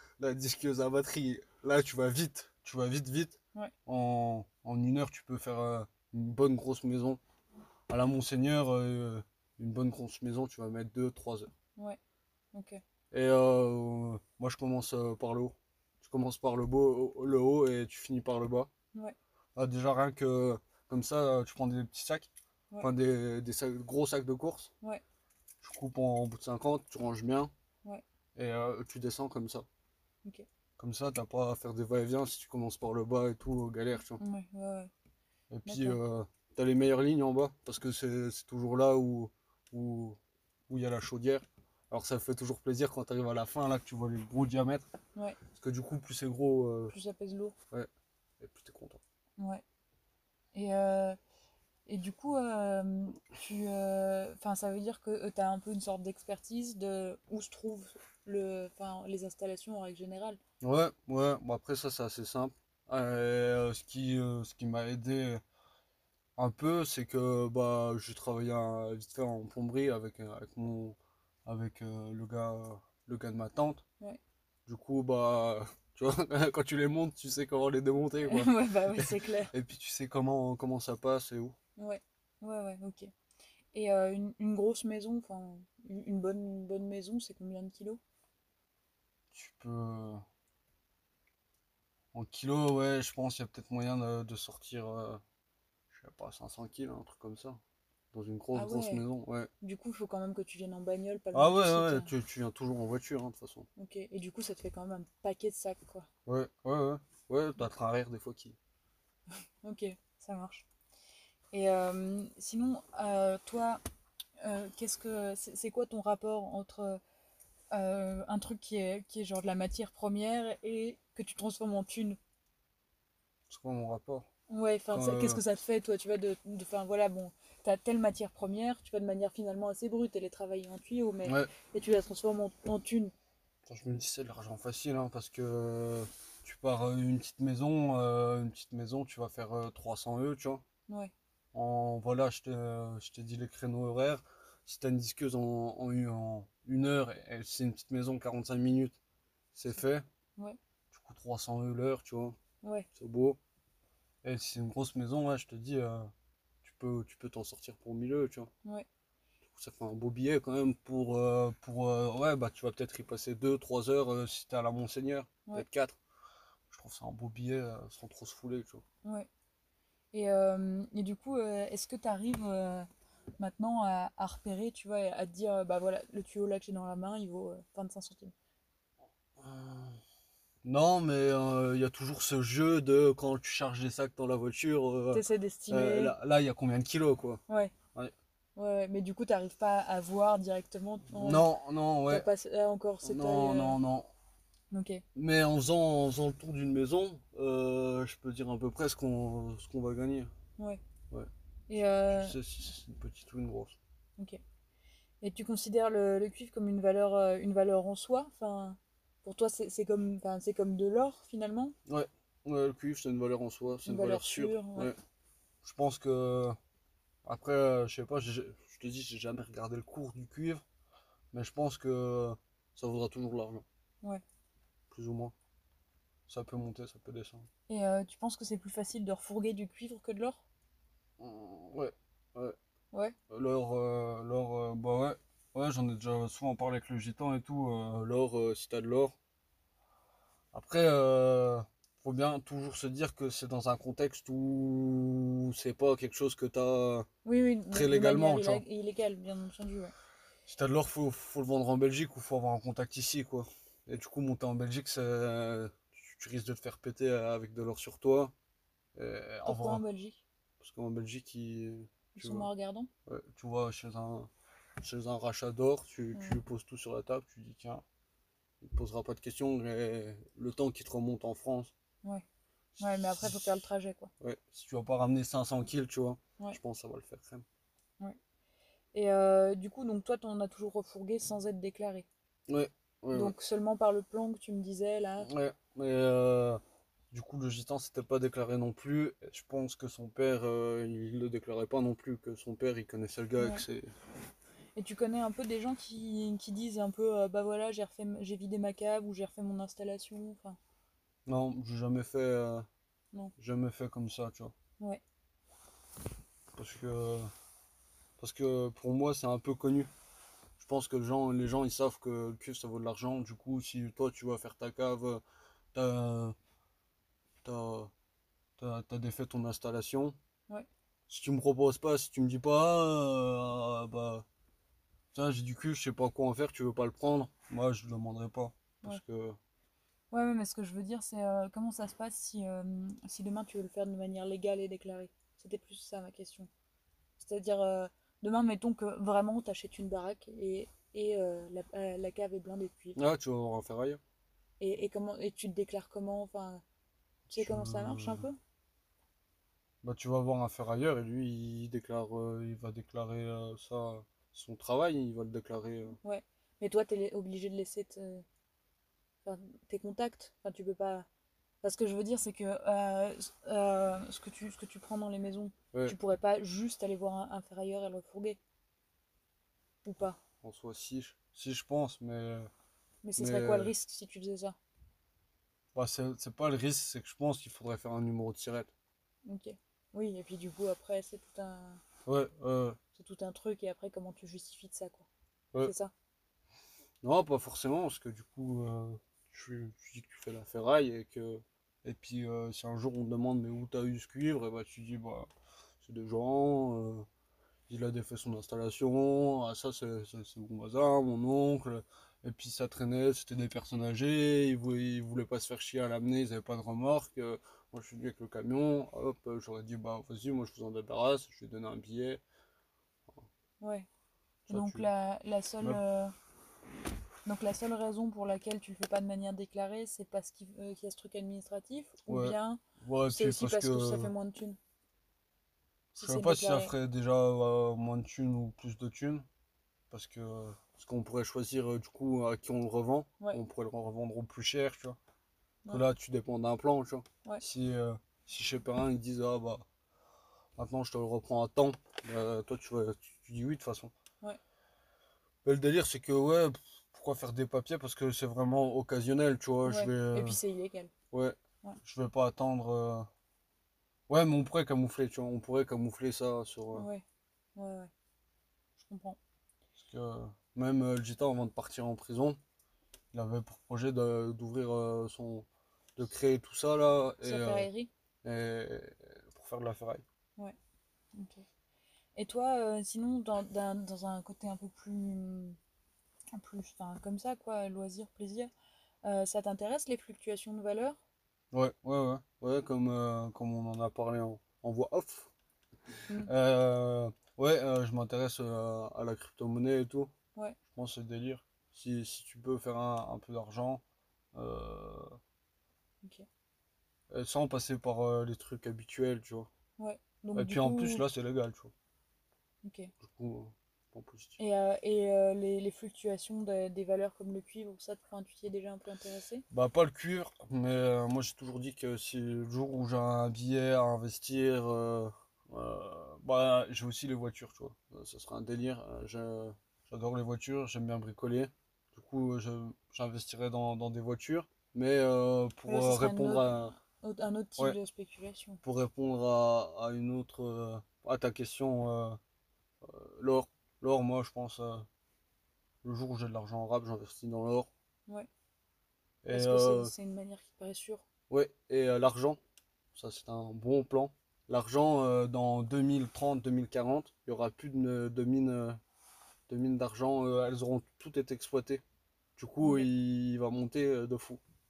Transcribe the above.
la disqueuse à batterie là tu vas vite tu vas vite vite Ouais. en, en une heure tu peux faire euh, une bonne grosse maison à la monseigneur euh, une bonne grosse maison tu vas mettre deux trois heures Ok. Et euh, moi, je commence euh, par le haut. Tu commences par le, beau, le haut et tu finis par le bas. Ouais. Ah, déjà, rien que comme ça, euh, tu prends des petits sacs, Ouais. enfin des, des sacs- gros sacs de course. Ouais. Tu coupes en, en bout de 50, tu ranges bien. Ouais. Et euh, tu descends comme ça. Ok. Comme ça, t'as pas à faire des va-et-vient si tu commences par le bas et tout, euh, galère, tu vois. Ouais, ouais, ouais. Et puis, euh, t'as les meilleures lignes en bas, parce que c'est c'est toujours là où où où il y a la chaudière. Alors, ça fait toujours plaisir quand t'arrives à la fin, là, que tu vois les gros diamètres. Ouais. Parce que du coup, plus c'est gros, euh, Plus ça pèse lourd. et plus t'es content. Ouais. Et, euh, et du coup, euh, tu, euh, 'fin, ça veut dire que tu as un peu une sorte d'expertise de où se trouvent le, 'fin, les installations en règle générale. Ouais, ouais. Bon, après, ça, c'est assez simple. Euh, ce qui, euh, ce qui m'a aidé un peu, c'est que bah, je travaillais un- vite fait en plomberie avec, euh, avec, mon, avec euh, le gars, le gars de ma tante. Ouais. Du coup, bah, tu vois, quand tu les montes, tu sais comment les démonter, quoi. Ouais, bah oui, c'est clair. Et puis tu sais comment, comment ça passe et où. Ouais, ouais, ouais, ok. Et euh, une, une grosse maison, enfin, une, une bonne, une bonne maison, c'est combien de kilos? Tu peux. euh, En kilos, ouais, je pense qu'il y a peut-être moyen de, de sortir, euh, je sais pas, 500 kilos, un truc comme ça. Dans une grosse, Ah grosse ouais. maison, ouais. Du coup, il faut quand même que tu viennes en bagnole, pas loin Ah du ouais, site, ouais, hein. tu, tu viens toujours en voiture, hein, de toute façon. Ok, et du coup, ça te fait quand même un paquet de sacs, quoi. Ouais, ouais, ouais. Ouais, t'as le train arrière des fois qui. Ok, ça marche. Et euh, sinon, euh, toi, euh, qu'est-ce que c'est c'est quoi ton rapport entre euh, un truc qui est, qui est genre de la matière première et que tu transformes en thune? C'est quoi mon rapport? Ouais, enfin, ça- Euh. qu'est-ce que ça te fait, toi, tu vois, de, de, enfin, voilà, bon, t'as telle matière première, tu vois, de manière finalement assez brute, elle est travaillée en tuyau, mais, Ouais. et tu la transformes en, en thune. Attends, je me dis, c'est de l'argent facile, hein, parce que tu pars euh, une petite maison, euh, une petite maison, tu vas faire euh, 300 E, tu vois. Ouais, En, voilà, je t'ai, euh, je t'ai dit les créneaux horaires. Si t'as une disqueuse en, en, une- en une heure, et, et c'est une petite maison, 45 minutes, c'est fait. Ouais. Du coup, 300 euros l'heure, tu vois, ouais, c'est beau. Et si c'est une grosse maison, ouais, je te dis, euh, tu peux, tu peux t'en sortir pour 1000 euros, tu vois. Ouais. Du coup, ça fait un beau billet quand même pour, euh, pour euh, ouais, bah tu vas peut-être y passer 2-3 heures euh, si t'es à la Monseigneur, Ouais. peut-être 4. Je trouve ça un beau billet euh, sans trop se fouler, tu vois. ouais. Et, euh, et du coup, euh, est-ce que t'arrives euh, maintenant à, à repérer, tu vois, et à te dire, euh, bah voilà, le tuyau là que j'ai dans la main, il vaut euh, 25 centimes. Non, mais euh, il y a toujours ce jeu de quand tu charges des sacs dans la voiture, euh, T'essaies euh, d'estimer. là, là, il y a combien de kilos, quoi. Ouais. Ouais. Ouais, mais du coup, t'arrives pas à voir directement. en- Non, non, t'as ouais. pas là encore cette Non, taille, euh, non, non. Ok, Mais en faisant, en faisant le tour d'une maison, euh, je peux dire à peu près ce qu'on ce qu'on va gagner. ouais. Ouais. Et euh, Je sais si c'est une petite ou une grosse. Et tu considères le, le cuivre comme une valeur, euh, une valeur en soi? Enfin, pour toi, c'est c'est comme, enfin, c'est comme de l'or finalement? Ouais. Ouais, le cuivre, c'est une valeur en soi, c'est Une une, valeur valeur sûre. sûre, ouais. ouais. Je pense que. Après, euh, je sais pas, j'ai- je te dis, j'ai jamais regardé le cours du cuivre, mais je pense que ça vaudra toujours l'argent. Ouais. Plus ou moins. Ça peut monter, ça peut descendre. Et euh, tu penses que c'est plus facile de refourguer du cuivre que de l'or Mm, Ouais, ouais. Ouais. L'or, euh, l'or, euh, bah ouais. Ouais, j'en ai déjà souvent parlé avec le gitan et tout. euh, l'or, euh, si t'as de l'or. Après, euh, faut bien toujours se dire que c'est dans un contexte où c'est pas quelque chose que t'as. Oui, oui. de- Très de légalement, manière tu illa- illégale, bien entendu, ouais. Si t'as de l'or, faut, faut le vendre en Belgique ou faut avoir un contact ici, quoi. Et du coup, monter en Belgique, ça- tu, tu risques de te faire péter euh, avec de l'or sur toi. Et Pourquoi avoir en un- Belgique Parce qu'en Belgique, ils- Ils Tu sont Ah, vois. moins regardants ouais, tu vois, chez un, chez un rachat d'or, tu, tu Ouais. lui poses tout sur la table, tu dis tiens, il te posera pas de questions, mais le temps qu'il te remonte en France. Ouais. Ouais, mais après, faut faire le trajet, quoi. Ouais, si tu vas pas ramener 500 kills, tu vois, Ouais. je pense que ça va le faire quand même. Et euh, du coup, donc toi, t'en as toujours refourgué sans être déclaré. Ouais, donc seulement par le plan que tu me disais, là. Ouais, mais euh, du coup, le gitan, c'était pas déclaré non plus. Et Je pense que son père, euh, il le déclarait pas non plus, que son père, il connaissait le gars, et Ouais. que c'est... Et tu connais un peu des gens qui, qui disent un peu, euh, bah voilà, j'ai refait, m- j'ai vidé ma cave ou j'ai refait mon installation. Enfin, Non, j'ai jamais fait... euh, Non. Jamais fait comme ça, tu vois. Ouais. Parce que... Parce que pour moi, c'est un peu connu. Je pense que les gens, les gens, ils savent que le cuivre, ça vaut de l'argent. Du coup, si toi, tu vas faire ta cave, euh, t'as... T'as... T'as, t'as défait ton installation. Ouais. Si tu me proposes pas, si tu me dis pas, euh, bah, ça j'ai du cul, je sais pas quoi en faire, tu veux pas le prendre, moi je le demanderai pas. Parce que, Ouais, ouais, mais ce que je veux dire, c'est euh, comment ça se passe si, euh, si demain tu veux le faire de manière légale et déclarée. C'était plus ça ma question. C'est-à-dire, euh, demain, mettons que vraiment t'achètes une baraque et, et euh, la, euh, la cave est blindée de cuivre. là ah, tu vas avoir affaire ailleurs. Et, et, comment, et tu te déclares comment Enfin, tu sais Tu- comment ça marche un peu Bah, tu vas avoir affaire ailleurs et lui il déclare, euh, il va déclarer euh, ça, son travail, il va le déclarer. euh. Mais toi, t'es obligé de laisser te- enfin, tes contacts. Enfin, tu peux pas. Parce que je veux dire, c'est que euh, s- euh, ce que tu ce que tu prends dans les maisons, Ouais. tu pourrais pas juste aller voir un, un ferrailleur et le refourguer. Ou pas. En soi, si, je- si je pense, mais euh, Mais ce Mais, serait quoi le euh, risque si tu faisais ça bah, c'est c'est pas le risque, c'est que je pense qu'il faudrait faire un numéro de tirette. Ok. Oui, et puis du coup, après, c'est tout un Ouais, euh, c'est tout un truc. Et après, comment tu justifies de ça, quoi Ouais. C'est ça. Non, pas forcément, parce que du coup, euh, tu, tu dis que tu fais la ferraille et que. Et puis, euh, si un jour on te demande, mais où t'as eu ce cuivre, et bah, tu dis, bah, c'est des gens, euh, il a défait son installation, ah, ça, c'est c'est- c'est mon voisin, mon oncle. Et puis, ça traînait, c'était des personnes âgées, ils voulaient, ils voulaient pas se faire chier à l'amener, ils avaient pas de remorque. euh, moi, je suis venu avec le camion, hop, euh, j'aurais dit, bah, vas-y, moi, je vous en débarrasse, je lui ai donné un billet. Ouais. Ça, Donc tu- la, la seule Ouais. euh, donc la seule raison pour laquelle tu le fais pas de manière déclarée, c'est parce qu'il euh, qu'il y a ce truc administratif ou Ouais. bien Ouais, et c'est puis, aussi parce que... ça fait moins de thunes. Je Si sais c'est pas si ça déclaré. ferait déjà euh, moins de thunes ou plus de thunes. Parce que parce qu'on pourrait choisir euh, du coup à qui on le revend. Ouais. On pourrait le revendre au plus cher, tu vois. Que Ouais. là, tu dépends d'un plan, tu vois. Ouais. Si, euh, si chez Perrin, ils disent Ah bah, maintenant je te le reprends à temps, euh, toi tu, vas- tu, tu dis oui de toute façon. Ouais. Mais le délire, c'est que ouais, pff, pourquoi faire des papiers Parce que c'est vraiment occasionnel, tu vois. Ouais. Je vais, Et euh, puis c'est illégal. Ouais. Ouais. Je vais pas attendre. euh, Ouais, mais on pourrait camoufler, tu vois. On pourrait camoufler ça sur. euh, Ouais. Ouais, ouais. Je comprends. Parce que même euh, le gitan, avant de partir en prison, il avait pour projet de- d'ouvrir euh, son. de créer tout ça là. Et, Sa euh, ferraillerie. et- pour faire de la ferraille. Ok. Et toi, euh, sinon, dans, d'un- dans un côté un peu plus, un plus, enfin, comme ça, quoi, loisir, plaisir, euh, ça t'intéresse les fluctuations de valeur? Ouais, ouais, ouais. Ouais, comme, euh, comme on en a parlé en, en voix off. Mm. Euh, ouais, euh, je m'intéresse euh, à la crypto-monnaie et tout. Ouais. Je pense que c'est le délire. Si, si tu peux faire un, un peu d'argent. euh, Ok. euh, sans passer par euh, les trucs habituels, tu vois. Donc, et du puis en coup- plus, là, c'est légal, tu vois. Ok. Du coup, euh, point positif. Et, euh, et euh, les, les fluctuations de- des valeurs comme le cuivre ou ça, enfin, tu t'y es déjà un peu intéressé Bah, pas le cuivre, mais euh, moi j'ai toujours dit que si le jour où j'ai un billet à investir, euh, euh, bah, j'ai aussi les voitures, tu vois. Euh, ça serait un délire. Euh, je- j'adore les voitures, j'aime bien bricoler. Du coup, euh, je- j'investirais dans, dans des voitures, mais euh, pour Ouais, ça euh, serait un répondre à, Autre- Un autre type Ouais. de spéculation. pour répondre à, à une autre, euh, à ta question, euh, euh, l'or. L'or, moi je pense, euh, le jour où j'ai de l'argent en rap, j'investis dans l'or. Ouais. Et, Parce que euh, c'est- c'est une manière qui paraît sûre. Ouais, et euh, l'argent, ça c'est un bon plan. L'argent, euh, dans 2030-2040, il y aura plus de, de mines euh, de mines d'argent, euh, elles auront toutes été exploitées. Du coup, Ouais. il, va monter euh, de fou.